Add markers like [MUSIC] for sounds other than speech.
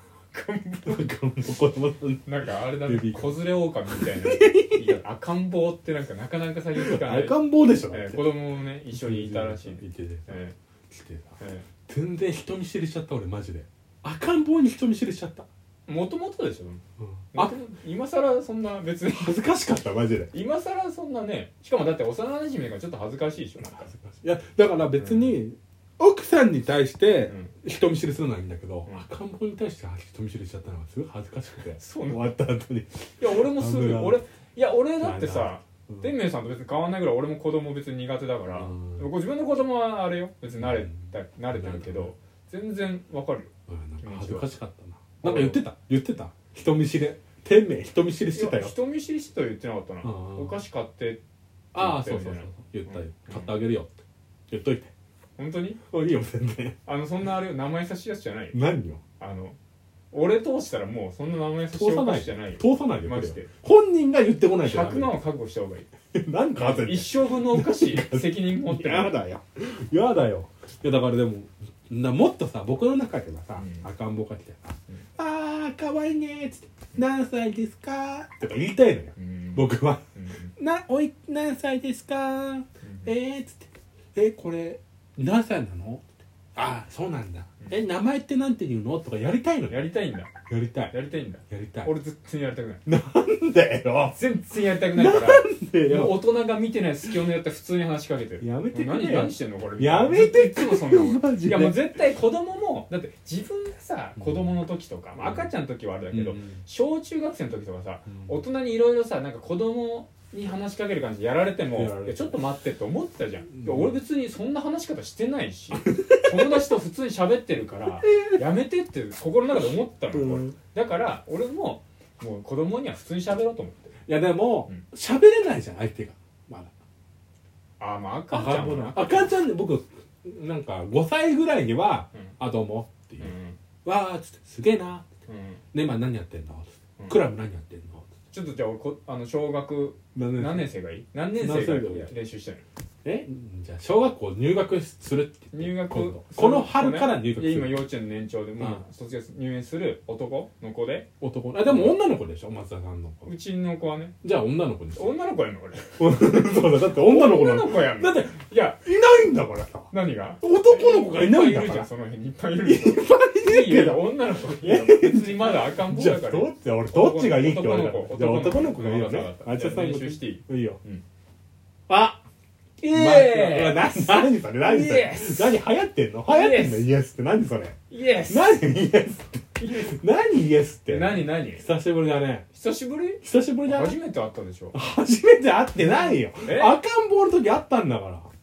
赤ん坊子供さんいなんかあれだベビねー子連れ狼みたいないや赤ん坊ってなんかなかなか最近聞かな [LAUGHS] い赤ん坊でしょ、ええ子供もね一緒にいたらしいいててえ来てさええ全然人見知りしちゃった俺マジで赤ん坊に人見知りしちゃった、えもともとでしょああ今さらそんな別に [LAUGHS] 恥ずかしかったマジで今さらそんなねしかもだって幼馴染がちょっと恥ずかしいでしょなんか、いやだから別に奥さんに対してうん人見知りするのはいいんだけど、うん赤ん坊に対して人見知りしちゃったのがすごい恥ずかしくてそうな終のわった後にいや俺もする危なよい俺いや俺だってさうん天明さんと別に変わんないぐらい俺も子供別に苦手だから、うんでも自分の子供はあれよ別に慣れた、う慣れてるけど全然わかるようんなんかうん恥ずかしかったななんか言ってた言ってた人見知り天命人見知りしてたいよや人見知りしてとは言ってなかったな、うんお菓子買ってああそうそうそう言ったよ、うん買ってあげるよって言っといて本当に [LAUGHS] あいいよ全然あのそんなあれよ名前差しやすじゃないよ何よあの俺通したらもうそんな名前差し通さおな菓い子じゃないよ通さないよマジで本人が言ってこないとダメ100万は覚悟した方がいい [LAUGHS] なんか焦って一生分のお菓子責任持ってやだよやだよいやだからでもなもっとさ僕の中ではさ、うん赤ん坊が来てさ「うんあーかわいいね」っつって「何歳ですか?」とか言いたいのようん僕はう「んなおい何歳ですかえー」っつって「えこれ何歳なの?」ってああそうなんだう」んえ名前ってなんて言うの?」とかやりたいのよやりたいんだやりたいやりたいんだやりたい俺絶対やりたくないなんでよ全然やりたくないからなんでもうよ大人が見てない隙を狙って普通に話しかけてるやめてくれよもう何何してんのこれやめてずっといつもそんなもんマジでいやもう絶対子供もだって自分がさ子供の時とか、まあ赤ちゃんの時はあれだけど、うん小中学生の時とかさうん大人にいろいろさなんか子供に話しかける感じでやられてもやられ「ていやちょっと待って」って思ってたじゃん、んいや俺別にそんな話し方してないし友達と普通に喋ってるから [LAUGHS] やめてって心の中で思ったの、うんこれだから俺ももう子供には普通に喋ろうと思っていやでもうん喋れないじゃん相手がまだああまあ赤ちゃんもな赤ちゃんで僕なんか5歳ぐらいにはうん「あどうも」っていううう「んわー」っつって「すげえな」うん「ね今何やってんの?」うんクラブ何やってんの?ちょっとじゃあ俺こあの小学」何年生がいい何年生が練習してるえじゃあ小学校入学するって言って入学今度この春から入学すいや今る幼稚園の年長で、まうあ、卒業入園する男の子で男のあでも女の子でしょ松田さんの子うちの子はねじゃあ女の子にしよう女の子やんのこれ [LAUGHS] そうだだって女の子な女のの子やんだのっていやいないんだからさ何が男の子がいないんだっぱかいるじゃらんその辺にいっぱいいるいっぱいいるけど女の子いや別にまだ赤ん坊じゃだあからどっち俺どっちがいいって言われた男らの子じゃあ男の子がいいよわかねったあいつは最後練習していいいいようんあイエーイな何それ何そイエれス何流行ってんの流行ってんのイエスイエスって何それイエス何イエスってイエス何イエスって何何久しぶりだね久しぶり久しぶりだね初めて会ったでしょ初めて会ってないよえ赤ん坊の時会ったんだから